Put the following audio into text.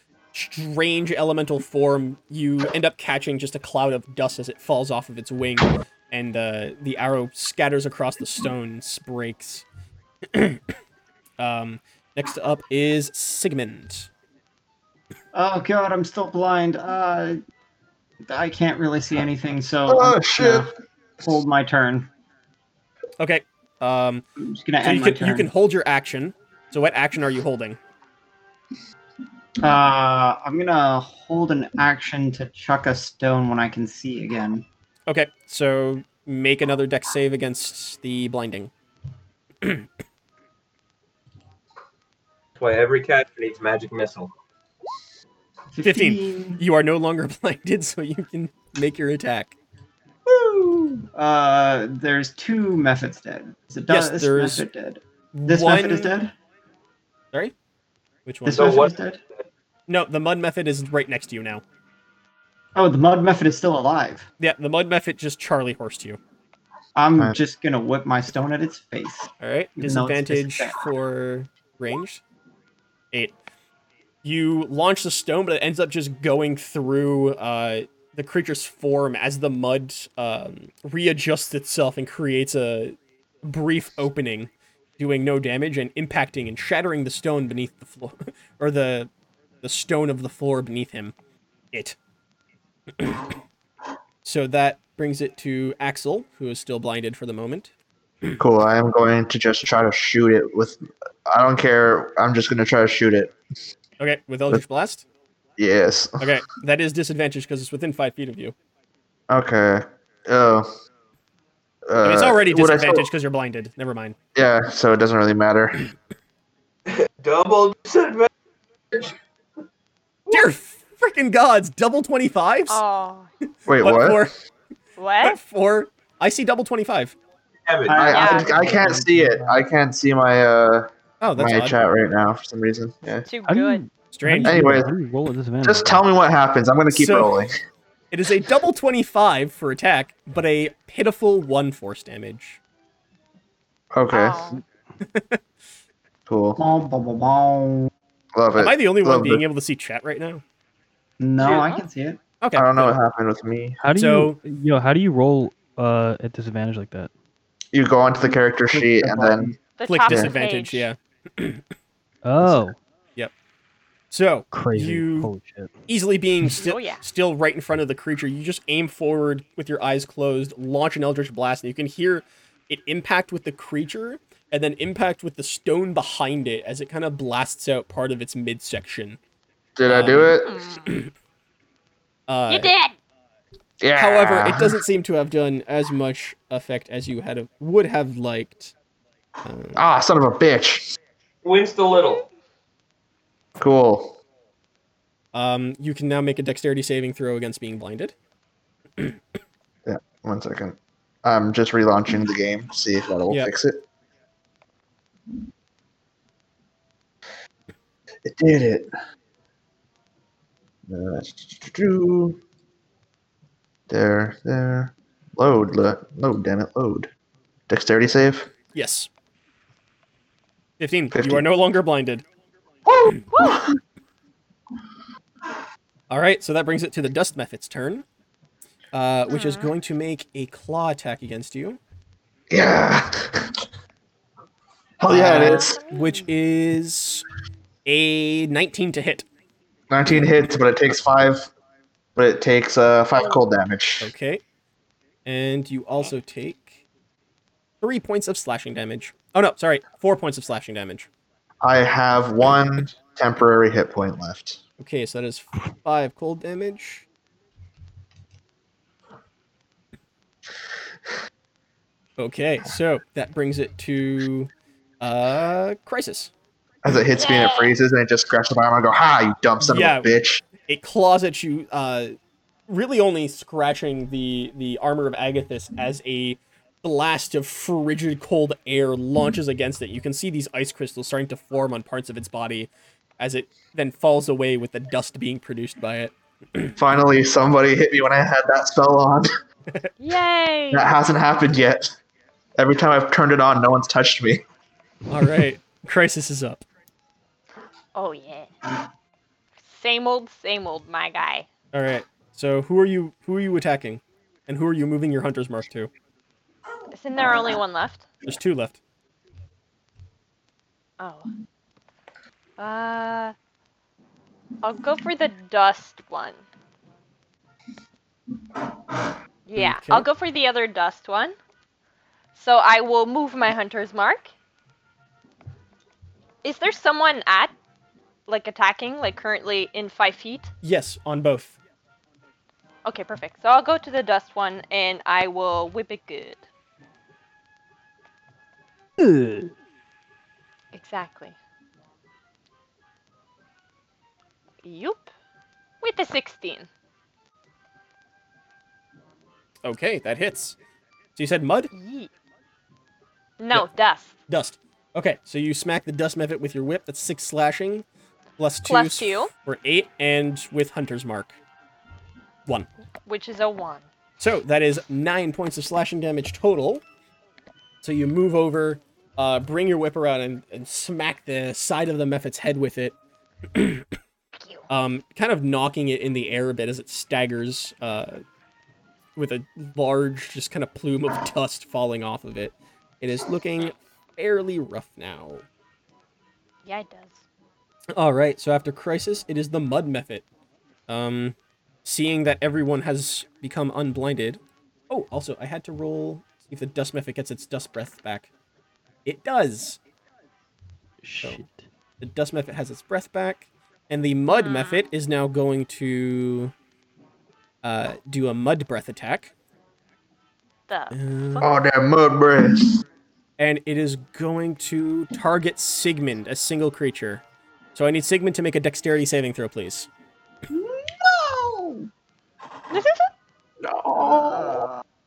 strange elemental form, you end up catching just a cloud of dust as it falls off of its wing, and uh, the arrow scatters across the stones, breaks. um, next up is Sigmund. oh god, I'm still blind. Uh, I can't really see anything, so I'm Oh gonna shit! hold my turn. Okay. Um, I'm just gonna so end you my can, turn. you can hold your action. So what action are you holding? Uh, I'm gonna hold an action to chuck a stone when I can see again. Okay, so make another deck save against the blinding. That's why every cat needs magic missile. 15. You are no longer blinded, so you can make your attack. Woo! Uh, there's two methods dead. So Yes, this there is method dead. This one... method is dead. Sorry? Which one? This No, method what- is dead. No, the mud method is right next to you now. Oh, the mud method is still alive. Yeah, the mud method just Charlie horsed you. I'm Alright. just gonna whip my stone at its face. All right, Even though it's disadvantage disadvantage. for range. Eight. You launch the stone, but it ends up just going through uh, the creature's form as the mud um, readjusts itself and creates a brief opening, doing no damage and impacting and shattering the stone beneath the floor, or the the stone of the floor beneath him. It. so that brings it to Axel, who is still blinded for the moment. Cool. I am going to just try to shoot it with. I don't care. I'm just gonna try to shoot it. Okay, with Eldritch Blast. Yes. Okay, that is disadvantage because it's within five feet of you. Okay. Oh. Uh, I mean, it's already would I still- disadvantage because you're blinded. Never mind. yeah, so it doesn't really matter. Double disadvantage. Dear freaking gods, double 25s? Aw. Wait, but what? for Oh. What? but for I see double 25. Damn it. I, Yeah. I, I can't see it. I can't see my uh Oh, that's my odd. Hmm. chat right now for some reason. Yeah. Too How do you- good. Strange. how do you- Anyways, how do you roll at disadvantage? Just tell me what happens. I'm gonna keep So- rolling. It is a double 25 for attack, but a pitiful one force damage. Okay. Aw. Cool. Bow, bow, bow, bow. Love it. Am I the only one Love being it. able to see chat right now? No, I Yeah. can see it. Okay. I don't know good. what happened with me. How do So- you, you know, how do you roll uh, at disadvantage like that? You go onto the character Click sheet the and button. then The Click top of the disadvantage, page. yeah. Oh, So, crazy! You- Holy shit! easily being still Oh, yeah. still right in front of the creature, you just aim forward with your eyes closed, launch an eldritch blast, and you can hear it impact with the creature and then impact with the stone behind it as it kind of blasts out part of its midsection. Mm. did I do Um, it? Hmm. Uh, you did. Yeah. However, it doesn't seem to have done as much effect as you had would have liked. Um, Ah, son of a bitch. Winston Little. Cool. um, you can now make a dexterity saving throw against being blinded. One second. I'm just relaunching the game. See if that'll Yep. fix it. It did it. Uh, there, there. Load, lo- load, damn it, load. Dexterity save. Yes. 15. You are 15. no longer blinded. All right, so that brings it to the dust method's turn, uh, which is Mhm. going to make a claw attack against you, Yeah. Hell Oh, yeah, it is. uh, which is a 19 to hit. 19 hits, but it takes five. But it takes uh five cold damage. Okay. And you also take three points of slashing damage. Oh, no, sorry, four points of slashing damage. I have one temporary hit point left. Okay, so that is five cold damage. Okay, so that brings it to uh, Crisis. As it hits me and it freezes and it just scratches my arm, I go, Ha, you dumb son Yeah. of a bitch. it claws at you, uh, really only scratching the the armor of Agathis as a blast of frigid cold air launches against it. You can see these ice crystals starting to form on parts of its body as it then falls away with the dust being produced by it. Finally somebody hit me when I had that spell on. Yay. that hasn't happened yet. Every time I've turned it on, no one's touched me. All right, Crisis is up. Oh yeah. Same old, same old, my guy. All right, so who are you who are you attacking, and who are you moving your hunter's mark to? Isn't there only one left? There's two left. Oh. Uh. I'll go for the dust one. Yeah, I'll Okay. go for the other dust one. So I will move my hunter's mark. Is there someone at, like, attacking, like, currently in five feet? Yes, on both. Okay, perfect. So I'll go to the dust one and I will whip it good. Exactly. Yup. With the 16. Okay, that hits. So you said mud. Yee. No, dust. Dust. Okay, so you smack the dust method with your whip. That's six slashing, plus two, Plus s- two. for eight, and with Hunter's Mark, one. which is a 1. So that is nine points of slashing damage total. So you move over, uh, bring your whip around, and, and smack the side of the mephit's head with it, Fuck you. um, kind of knocking it in the air a bit as it staggers, uh, with a large, just kind of plume of dust falling off of it. It is looking fairly rough now. Yeah, it does. All right, so after crisis, it is the mud method. Um, seeing that everyone has become unblinded. Oh, also, I had to roll see if the dust method gets its dust breath back. It does. Shit. The dust method has its breath back, and the mud Hmm. method is now going to uh, do a mud breath attack, The Uh, Oh, that mud breath. and it is going to target Sigmund, a single creature. So I need Sigmund to make a dexterity saving throw, please.